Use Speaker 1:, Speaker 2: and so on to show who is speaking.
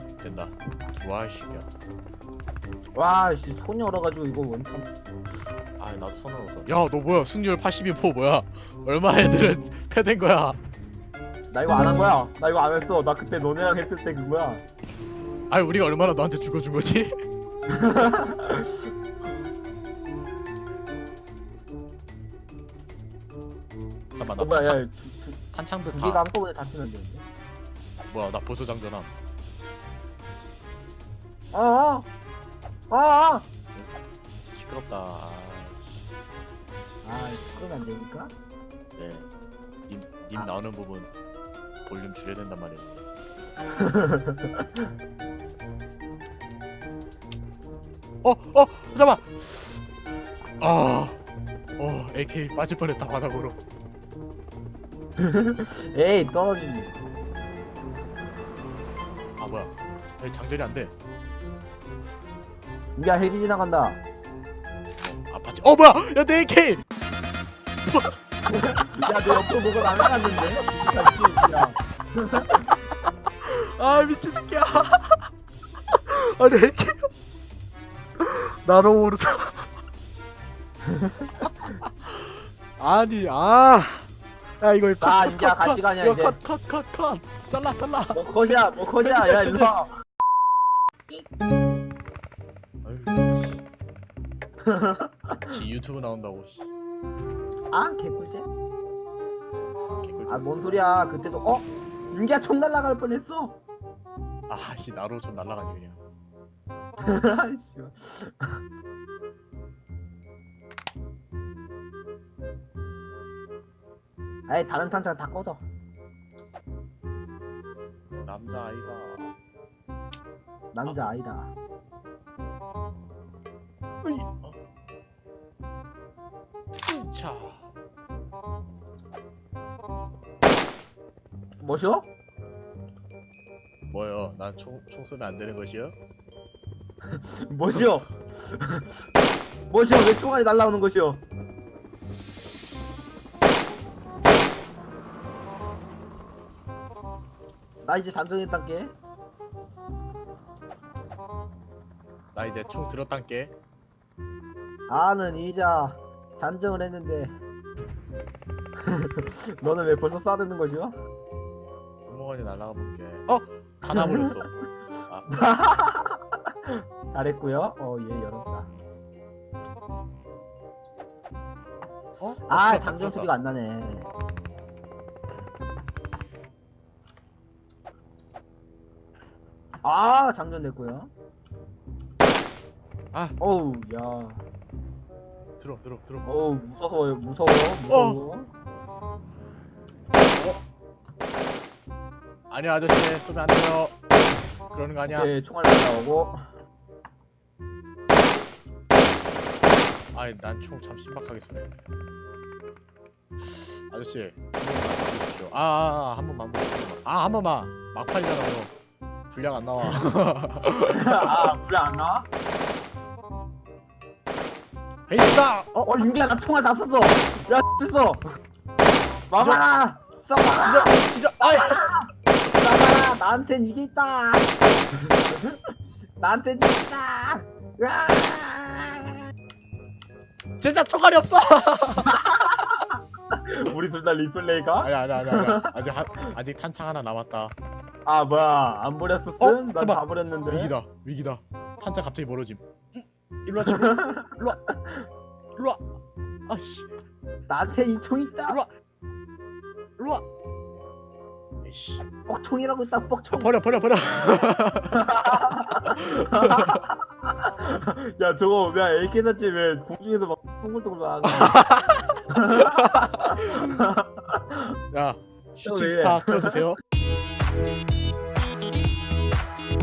Speaker 1: 된다. 들어와 이 새끼야
Speaker 2: 와 씨 손이 얼어가지고 이거 원참
Speaker 1: 아 나도 없어 야너 뭐야? 승률 82% 뭐야? 얼마 애들은 패된 거야?
Speaker 2: 나 이거 안 한 거야? 나 이거 안 했어. 나 그때 너네랑 했을 때 그거야?
Speaker 1: 아니 우리가 얼마나 너한테 죽어준 거지? 잠깐만 나
Speaker 2: 어, 뭐야
Speaker 1: 탄창,
Speaker 2: 야 두, 두,
Speaker 1: 탄창도 두다
Speaker 2: 개가 한꺼번에 다 쓰면 되는데
Speaker 1: 뭐야 나 보조 장전함
Speaker 2: 어어 어어
Speaker 1: 시끄럽다
Speaker 2: 아 그러면 안 되니까
Speaker 1: 네님 님
Speaker 2: 아.
Speaker 1: 나오는 부분 볼륨 줄여야 된단 말이에요 어! 어! 잠깐만! 아... 어... AK 빠질 뻔했다 바닥으로
Speaker 2: 에이 떨어지니
Speaker 1: 아 뭐야? 여기 장전이 안돼.
Speaker 2: 야 헬기 지나간다.
Speaker 1: 아 빠지 어 뭐야! 야내 AK!
Speaker 2: 야너 옆으로 뭐가 날아갔는데?
Speaker 1: 야아 미친 새끼야. 아내 AK. 날아오르다 아니 아... 야 이거 컷,
Speaker 2: 아,
Speaker 1: 컷,
Speaker 2: 이제
Speaker 1: 컷,
Speaker 2: 같이
Speaker 1: 컷.
Speaker 2: 가냐,
Speaker 1: 이거
Speaker 2: 이제.
Speaker 1: 컷, 컷, 컷, 컷. 잘라, 잘라.
Speaker 2: 뭐 컷이야 뭐 컷이야 야 일로 와
Speaker 1: 아유, 씨. 지 유튜브 나온다고. 씨.
Speaker 2: 아 개꿀잼
Speaker 1: 개꿀.
Speaker 2: 아 뭔 소리야 그때도 어 윤기야 총 날라갈 뻔했어
Speaker 1: 아씨 나로 좀 날라가니 그냥.
Speaker 2: 아이씨 아이 다른 탄창 다 꺼져
Speaker 1: 남자 아이가.
Speaker 2: 남자 아이다
Speaker 1: 으이. 어. 으차.
Speaker 2: 뭐시오?
Speaker 1: 뭐요? 난총총 쏘면 안 되는 것이요?
Speaker 2: 뭐시오? 뭐시오 왜 총알이 날라오는 것이오? 나 이제 잔정했단 게
Speaker 1: 나 이제 총 들었단께.
Speaker 2: 아는 이자 잔정을 했는데 너는 왜 벌써 쏴드는 것이오?
Speaker 1: 손모가지 날라가 볼게. 어? 다 나버렸어. 아,
Speaker 2: 잘했고요 어얘 열었다
Speaker 1: 어?
Speaker 2: 아
Speaker 1: 들었다,
Speaker 2: 장전. 소리가 안 나네 아 장전 됐고요
Speaker 1: 아.
Speaker 2: 어우 야
Speaker 1: 들어, 들어, 들어.
Speaker 2: 어우 무서워요 무서워 무서워
Speaker 1: 아니 아저씨 쏘면 안 돼요. 그러는 거 아니야.
Speaker 2: 오케이 총알 날라오고
Speaker 1: 아이 난 총 참 신박하게 쏘네. 아저씨 한 번만 봐주십시오. 아한 번만 아한 번만 막판이잖아요. 분량 안 나와.
Speaker 2: 아 불에 안 나와?
Speaker 1: 헤이다. 어
Speaker 2: 어 윤기야 나 총알 다 썼어 야 됐어 막아라 쏴봐라
Speaker 1: 진짜 진짜 아이
Speaker 2: 쏴봐라 나한텐 이게 있다 나한텐 이게 있다 으아!
Speaker 1: 진짜 총알이 없어.
Speaker 2: 우리 둘 다 리플레이가?
Speaker 1: 아니 아니 아니 아니 아직 한, 아직 탄창 하나 남았다.
Speaker 2: 아 뭐야 안 버렸었음?
Speaker 1: 어?
Speaker 2: 난다
Speaker 1: 잠깐만.
Speaker 2: 버렸는데
Speaker 1: 위기다 위기다. 탄창 갑자기 멀어짐. 응? 일로 와 친구. 일로 와. 일로 와. 아씨
Speaker 2: 나한테 이 총 있다
Speaker 1: 일로 와. 일로 와. 에이씨.
Speaker 2: 뻑총이라고 있다
Speaker 1: 아,
Speaker 2: 뻑총
Speaker 1: 버려 버려 버려.
Speaker 2: 야 저거 야 AK 샀지 왜 공중에서 막 동글동글 나가 야왜
Speaker 1: 슈팅
Speaker 2: 이래?
Speaker 1: 스타 틀어주세요.